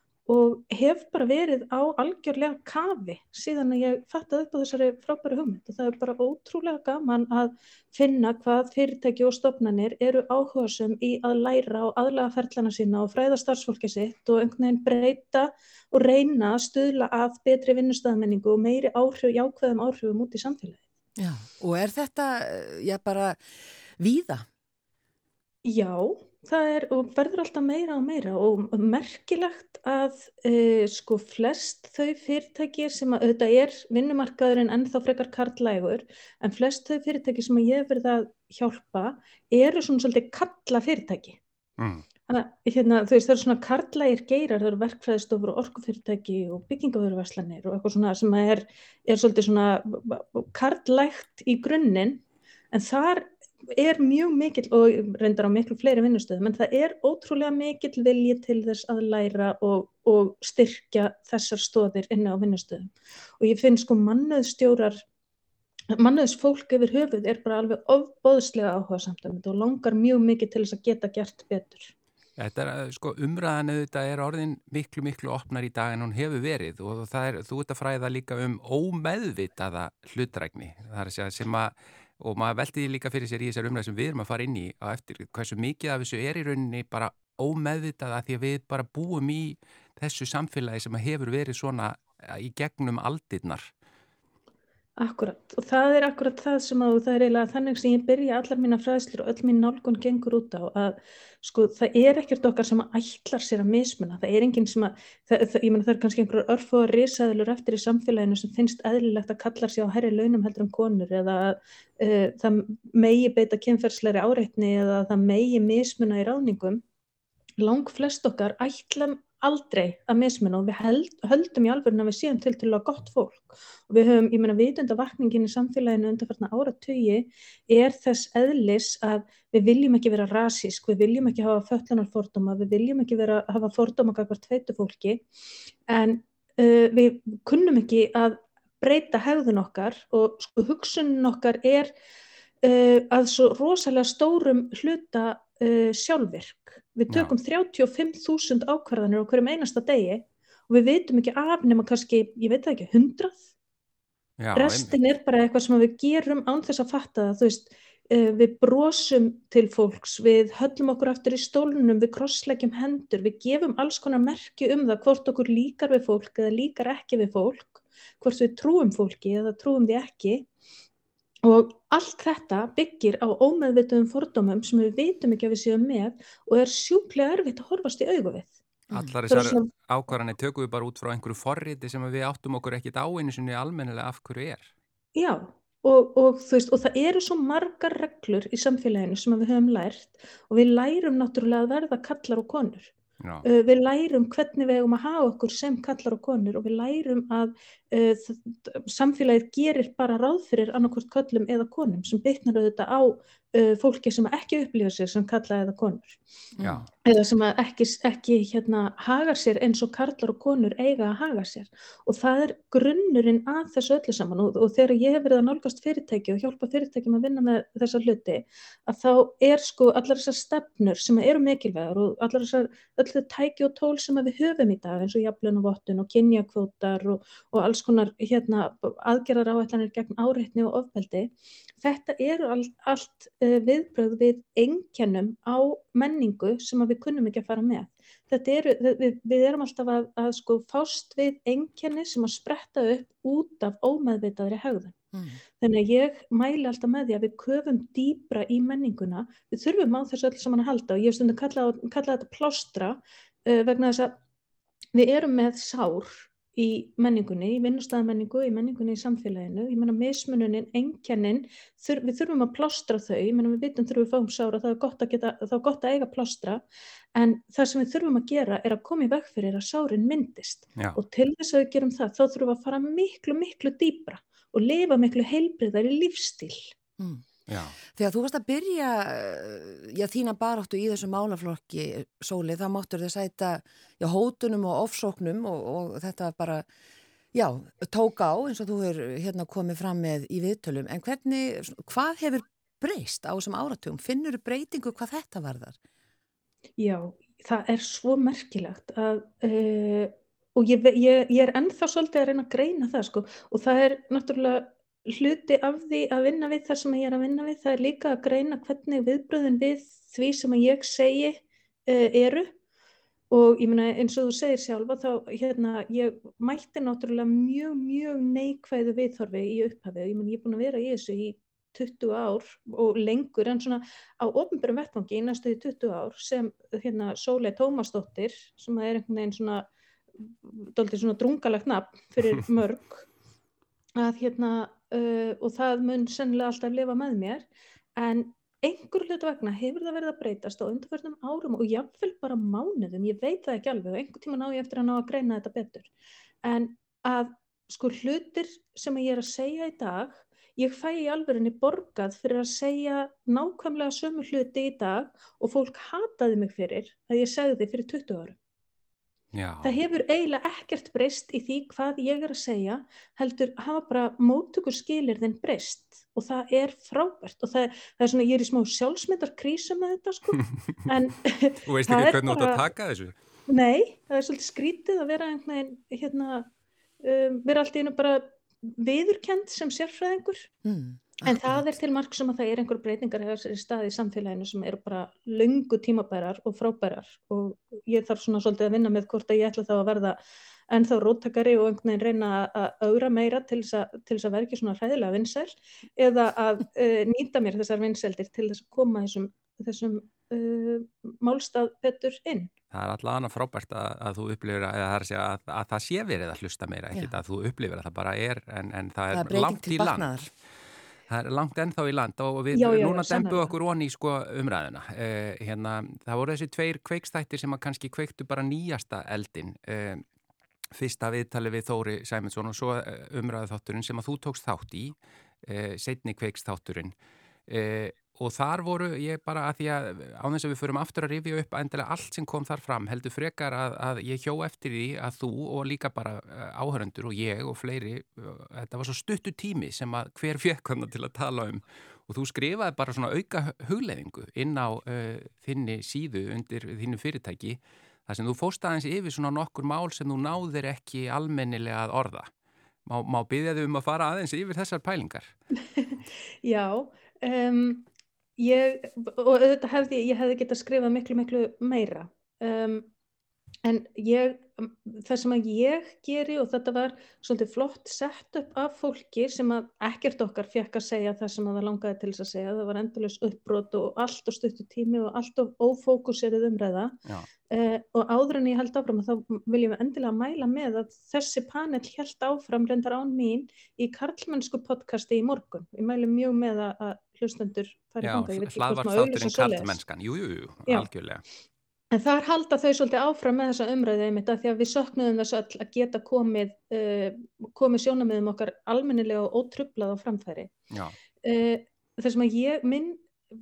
og hef bara verið á algjörlega kafi síðan að ég fattaði upp á þessari frábæru hugmynd og það er bara ótrúlega gaman að finna hvað fyrirtæki og stofnanir eru áhugasum í að læra og aðlaga ferlana sína og fræða starfsfólki sitt og einhvern veginn breyta og reyna að stuðla að betri vinnustæðamenningu og meiri áhrif, jákvæðum áhrifum út í samfélagi. Já, og er þetta, eh, já bara, víða? Já, það er og verður alltaf meira og meira og merkilegt að e, sko flest þau fyrirtæki sem að auðvitað er vinnumarkaðurinn ennþá frekar karlægur en flest þau fyrirtæki sem að ég verið að hjálpa eru svona svolítið kalla fyrirtæki. Mm. Þannig að hérna, það eru svona karlægir geirar, það eru verkfræðistofur og orkufyrirtæki og byggingavöruverslanir og eitthvað svona sem er, er svolítið svona karlægt í grunninn en þar er mjög mikill og reyndar á miklu fleiri vinnustöðum en það er ótrúlega mikill vilji til þess að læra og, og styrkja þessar stóðir inni á vinnustöðum og ég finn sko mannöðstjórar mannöðsfólk yfir höfuð er bara alveg ofbóðslega áhuga samt þetta og langar mjög mikið til þess að geta gert betur. Þetta er, sko, umræðan auðvitað er orðin miklu, miklu opnar í dag en hún hefur verið og er, þú ert að fræða líka um ómeðvitaða hlutrækni. Segja sem að, og maður veldi því líka fyrir sér í þessar umræð sem við erum að fara inn í á eftir hversu mikið af þessu er í rauninni bara ómeðvitaða því að við bara búum í þessu samfélagi sem að hefur verið svona eh, í gegnum aldirnar. Akkurat og það er akkurat það sem að það er eiginlega þannig sem ég byrja allar mína fræðslur og öll mín nálgun gengur út á að sko það er ekkert okkar sem að ætlar sér að mismuna, það er enginn sem að, það, það, ég menna það er kannski einhverjur örfóða risaðilur eftir í samfélaginu sem finnst eðlilegt að kallar sér á herri launum heldur en konur eða uh, það megi beita kynferðsleiri áreitni eða það megi mismuna í ráðningum. Lang flest okkar ætla aldrei að mismunna og við held, höldum í alveg að við séum til til að gott fólk. Og við höfum, ég menna, vitundavakningin í samfélaginu undanfarnar áratögi er þess eðlis að við viljum ekki vera rasísk, við viljum ekki hafa föllunarfordóma, við viljum ekki vera, hafa fordóma kakvart tveitu fólki. En uh, við kunnum ekki að breyta hegðun okkar og sko hugsunin okkar er uh, að svo rosalega stórum hluta uh, sjálfvirk. Við tökum 35.000 ákvarðanir á hverjum einasta degi og við veitum ekki af nema kannski, ég veit ekki, hundrað. Restin er bara eitthvað sem við gerum án þess að fatta það, þú veist, uh, við brosum til fólks, við höllum okkur aftur í stólunum, við krosslegjum hendur, við gefum alls konar merki um það hvort okkur líkar við fólk eða líkar ekki við fólk, hvort við trúum fólki eða trúum því ekki Og allt þetta byggir á ómeðvituðum fordómum sem við vitum ekki að við séum með og er sjúklega erfitt að horfast í augu við. Allar þessar svona... ákvarðanir tökum við bara út frá einhverju forriti sem við áttum okkur ekkit á einu sinni almennilega af hverju er. Já, og, og, veist, og það eru svo margar reglur í samfélaginu sem við höfum lært og við lærum náttúrulega að verða kallar og konur. Já. Við lærum hvernig við hefum að hafa okkur sem kallar og konur og við lærum að uh, samfélagið gerir bara ráð fyrir annarkort kallum eða konum sem bytnar auðvitað á uh, fólki sem ekki upplifa sig sem kalla eða konur. Já. eða sem ekki, ekki hérna, hagar sér eins og kallar og konur eiga að haga sér. Og það er grunnurinn að þessu öllu saman. Og, og þegar ég hef verið að nálgast fyrirtæki og hjálpa fyrirtækjum að vinna með þessa hluti að þá er sko allar þessar stefnur sem eru mikilvægur og allar þessar öllu tæki og tól sem við höfum í dag eins og jaflun og vottun og kynjakvótar og, og alls konar hérna, aðgerðar áætlanir gegn áreitni og ofbeldi þetta eru all, allt uh, viðbröð við engjannum á menningu sem við kunnum ekki að fara með. Eru, við, við erum alltaf að, að sko fást við engjanni sem að spretta upp út af ómeðvitaðri haugðun. Mm. Þannig að ég mæli alltaf með því að við köfum dýbra í menninguna, við þurfum á þessu öll saman að halda og ég hef stundin kallað kalla þetta plástra uh, vegna þess að við erum með sár í menningunni, í vinnustæðamenningu, í menningunni í samfélaginu, ég menna mismununin, engjannin, þur, við þurfum að plástra þau, ég menna við vitum þurfum við fáum sára, það er gott að, geta, það er gott að eiga plástra, en það sem við þurfum að gera er að koma í veg fyrir að sárin myndist Já. og til þess að við gerum það, þá þurfum við að fara miklu, miklu dýbra og lifa miklu heilbriðar í lífstíl. Mm. Já. Þegar þú varst að byrja já, þína baráttu í þessu málaflokki sóli, þá máttur þið sæta já, hótunum og ofsóknum og, og þetta bara, já, tók á eins og þú er hérna komið fram með í viðtölum, en hvernig, hvað hefur breyst á þessum áratugum? Finnur breytingu hvað þetta varðar? Já, það er svo merkilegt að uh, og ég, ég, ég er ennþá svolítið að reyna að greina það sko og það er náttúrulega hluti af því að vinna við það sem ég er að vinna við, það er líka að greina hvernig viðbröðin við því sem ég segi uh, eru. Og ég meina eins og þú segir sjálfa þá hérna ég mætti náttúrulega mjög mjög neikvæðu viðþorfi í upphafi, ég meina ég er búin að vera í þessu í 20 ár og lengur en svona á ofnbjörnum vettfangi í næstu í 20 ár sem hérna Sólei Tómasdóttir sem er einhvern veginn svona doldið svona drungalegt nafn fyrir mörg að hérna uh, og það mun sennilega alltaf lifa með mér. En einhver hlutu vegna hefur það verið að breytast á undarförnum árum og jáfnveil bara mánuðum, ég veit það ekki alveg og einhver tíma ná ég eftir að ná að greina þetta betur. En að sko hlutir sem ég er að segja í dag ég fæ í alverðinni borgað fyrir að segja nákvæmlega sömu hluti í dag og fólk hataði mig fyrir að ég segði fyrir 20 árum Já. Það hefur eiginlega ekkert breyst í því hvað ég er að segja heldur hafa bara mótökur skilir þinn breyst og það er frábært og það, það er svona, ég er í smá sjálfsmyndarkrísa með þetta sko en Þú veist ekki hvernig þú ætti að taka þessu? Nei, það er svolítið skrítið að vera einhvern veginn hérna, um, vera alltaf einu bara viðurkend sem sérfræðingur mm. En það er til marg sem að það er einhver breytingar hefur sér í staði í samfélaginu sem eru bara lungu tímabærar og frábærar og ég þarf svona svolítið að vinna með hvort að ég ætla þá að verða ennþá róttakari og einhvern veginn reyna að augra meira til þess að verða ekki svona hræðilega vinsæl eða að uh, nýta mér þessar vinsældir til þess að koma þessum, þessum uh, málstað betur inn. Það er alltaf annað frábært að, að þú upplifir að, að, að það sé verið að hlusta meira, ekkert að þú upplifir að það bara er en, en það er, það er langt í land. Það er langt ennþá í land og við já, já, núna dembuðum okkur onni í sko umræðina. Eh, hérna, það voru þessi tveir kveikstættir sem að kannski kveiktu bara nýjasta eldin. Eh, fyrsta viðtali við Þóri Sæmundsson og svo eh, umræðu þátturinn sem að þú tókst þátt í, eh, setni kveikstátturinn. Og þar voru ég bara að því að á þess að við förum aftur að rifja upp endilega allt sem kom þar fram heldur frekar að, að ég hjó eftir því að þú og líka bara eh, áhöröndur og ég og fleiri eh, þetta var svo stuttu tími sem að hver fekk hann til að tala um. Og þú skrifaði bara svona auka hugleðingu inn á uh, þinni síðu undir þínu fyrirtæki þar sem þú fóst aðeins yfir svona nokkur mál sem þú náðir ekki almennilega að orða. Má, má byggja þau um að fara aðeins yfir þessar pælingar? Já um ég, og þetta hefði, ég hefði getað skrifað miklu, miklu meira. Um, en ég, það sem að ég geri og þetta var svolítið flott sett upp af fólki sem að ekkert okkar fekk að segja það sem að það langaði til þess að segja, það var endurlegs uppbrot og allt og stuttu tími og allt og ófókuserið umræða. Uh, og áður en ég held áfram þá viljum við endilega mæla með að þessi panel held áfram reyndar án mín í Karlmennsku podcasti í morgun, ég mælu mjög með að hlustendur færi fanga. Já, hlaðvart þátturinn karlmennskan, jújú, jú, algjörlega. En þar halda þau svolítið áfram með þessa umræðið einmitt að því að við söknuðum þess að, að geta komið, uh, komið sjónamiðum okkar almennilega og ótrublað á framfæri. Uh, þess að ég, minn,